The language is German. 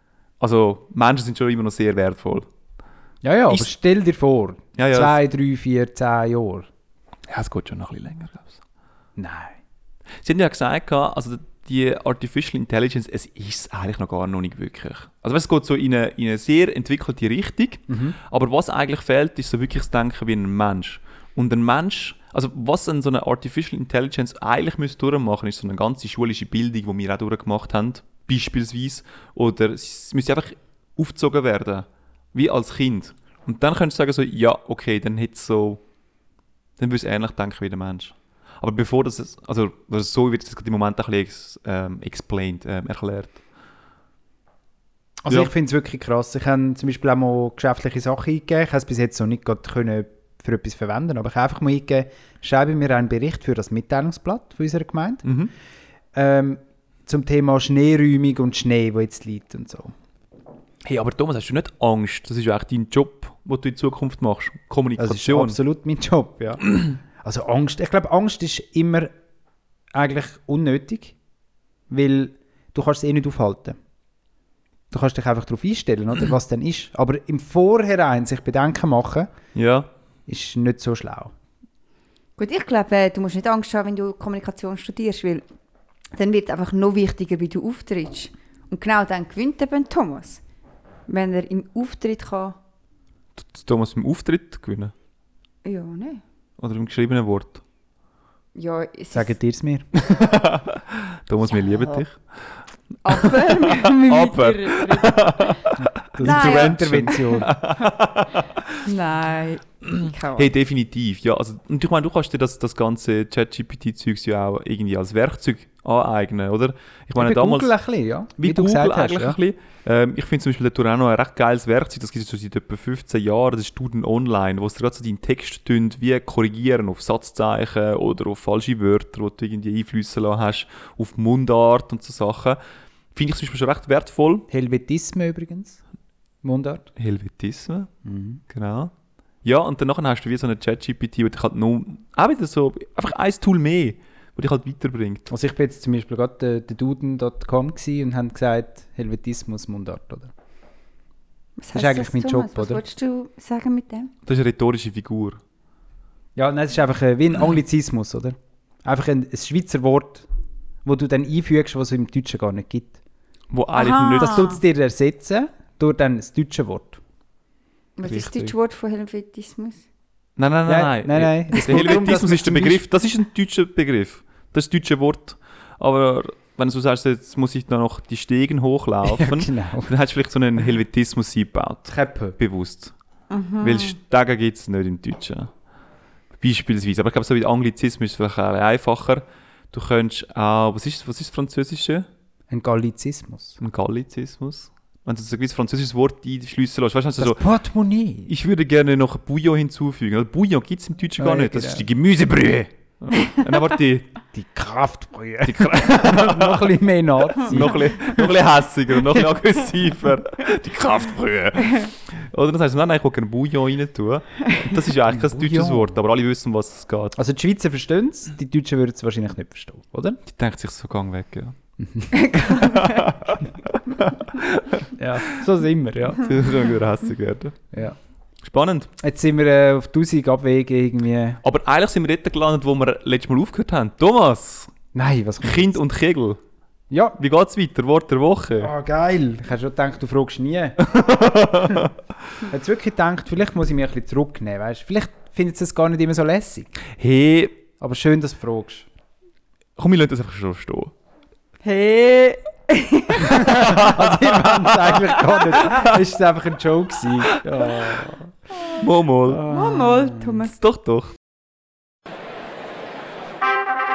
Also, Menschen sind schon immer noch sehr wertvoll. Ja, ja, aber Ist- stell dir vor, Ja, ja, zwei, drei, vier, zehn Jahre. Ja, es geht schon noch ein bisschen länger, glaube ich. Nein. Sie haben ja gesagt, gehabt, also die Artificial Intelligence, es ist es eigentlich noch gar noch nicht wirklich. Also weißt, du, es geht so in eine, in eine sehr entwickelte Richtung, aber was eigentlich fehlt, ist so wirklich das Denken wie ein Mensch. Und ein Mensch, also was an so eine Artificial Intelligence eigentlich müsste durchmachen, ist so eine ganze schulische Bildung, die wir auch durchgemacht haben, beispielsweise, oder es müsste einfach aufgezogen werden, wie als Kind. Und dann könntest du sagen so, ja, okay, dann hätte es so dann würde ich ähnlich denken wie der Mensch. Aber bevor das, es- also also so wird es gerade im Moment ein bisschen ex, ähm, explained, ähm, erklärt. Also Ja. ich finde es wirklich krass. Ich habe zum Beispiel auch mal geschäftliche Sachen eingegeben. Ich habe es bis jetzt noch nicht gerade können für etwas verwenden, aber ich habe einfach mal eingegeben, schreibe mir einen Bericht für das Mitteilungsblatt von unserer Gemeinde Mhm. ähm, zum Thema Schneeräumung und Schnee, wo jetzt liegt und so. Hey, aber Thomas, hast du nicht Angst? Das ist ja echt dein Job, den du in Zukunft machst. Das ist Kommunikation. absolut mein Job, ja. Also Angst, ich glaube Angst ist immer eigentlich unnötig, weil du kannst es eh nicht aufhalten. Du kannst dich einfach darauf einstellen, oder, was denn ist. Aber im Vorhinein sich Bedenken machen, ja. ist nicht so schlau. Gut, ich glaube, äh, du musst nicht Angst haben, wenn du Kommunikation studierst, weil dann wird einfach noch wichtiger, wie du auftrittst. Und genau dann gewinnt eben Thomas, wenn er im Auftritt kann. Du- Thomas im Auftritt gewinnen. Ja, ne? Oder im geschriebenen Wort. Ja, es Sagt ist ihr es mir? Thomas, wir lieben dich. aber. wir Aber. weiter- Nein, ja. Intervention. Nein. Keine Ahnung. Hey, definitiv. Ja, also, und ich meine, du kannst dir das, das ganze ChatGPT-Zeugs ja auch irgendwie als Werkzeug aneignen, oder? Ich meine, Bei damals. Google ein bisschen, ja. wie, du Google gesagt hast, eigentlich ja. ein bisschen. Ähm, ich finde zum Beispiel der Turano ein recht geiles Werkzeug, das gibt es schon seit etwa 15 Jahren, das ist Duden Online, wo es dir gerade so deinen Text tun, wie korrigieren auf Satzzeichen oder auf falsche Wörter, die du irgendwie einflüssen lassen hast, auf Mundart und so Sachen. Finde ich zum Beispiel schon recht wertvoll. Helvetisme übrigens. Mundart. Helvetismen, Mhm. genau. Ja, und danach hast du wie so eine ChatGPT, wo dich halt nur, auch wieder so, einfach ein Tool mehr, wo dich halt weiterbringt. Also ich bin jetzt zum Beispiel gerade äh, der Duden.com gsi und haben gesagt, Helvetismus Mundart, oder? Was ist heisst eigentlich mein Job, Was oder? wolltest du sagen mit dem? Das ist eine rhetorische Figur. Ja, nein, es ist einfach äh, wie ein Anglizismus, oder? Einfach ein, ein Schweizer Wort, wo du dann einfügst, was es im Deutschen gar nicht gibt. Wo eigentlich Aha. nicht Das tut es dir ersetzen durch dann das deutsche Wort. Was ist Richtig. das Wort von Helvetismus? Nein, nein, Ja, nein. nein, nein. Es Der geht darum, dass Helvetismus man ist der zum Begriff, das ist ein deutscher Begriff. Das ist das deutsche Wort. Aber wenn du sagst, jetzt muss ich da noch die Stegen hochlaufen, genau. dann hast du vielleicht so einen Helvetismus eingebaut. Treppe. Bewusst. Weil Stegen gibt es nicht im Deutschen. Beispielsweise. Aber ich glaube, so wie Anglizismus ist es vielleicht ein bisschen einfacher. Du könntest auch, was ist, was ist das Französische? Ein Gallizismus. Ein Gallizismus? Wenn du so ein gewisses französisches Wort einschliessen lässt, weißt du, also Das so, Portemonnaie. ich würde gerne noch Bouillon hinzufügen. Also Bouillon gibt es im Deutschen gar Ja, nicht. Das genau. ist die Gemüsebrühe. Und aber die, Die Kraftbrühe. die Kra- Noch ein bisschen mehr Nazi. noch, ein bisschen, noch ein bisschen hässiger, noch ein bisschen aggressiver. Die Kraftbrühe. Oder dann sagst du, nein, nein, ich will gerne Bouillon rein tun. Und Das ist ja eigentlich kein deutsches Bouillon. Wort, aber alle wissen, um was es geht. Also die Schweizer verstehen es, die Deutschen würden es wahrscheinlich nicht verstehen, oder? Die denkt sich so gang weg. Ja. Ja. So sind wir, ja. Sie können wieder hässig werden. ja. Spannend. Jetzt sind wir äh, auf 1000 Abwege irgendwie... Aber eigentlich sind wir dort gelandet, wo wir letztes Mal aufgehört haben. Thomas, Nein, was kommt? Kind und Kegel. Ja. Wie geht's weiter? Wort der Woche. Ah, geil. Ich habe schon gedacht, du fragst nie. ich habe jetzt wirklich gedacht, vielleicht muss ich mich ein bisschen zurücknehmen, weißt? Vielleicht findet es gar nicht immer so lässig. Hey, Aber schön, dass du fragst. komm, wir lassen das einfach schon stehen. Hey! Also ihr wollt es eigentlich gar nicht. Es war einfach ein Joke. gewesen. Ja. Mal, mal. Mal, Ah. mal, Thomas. Doch, doch.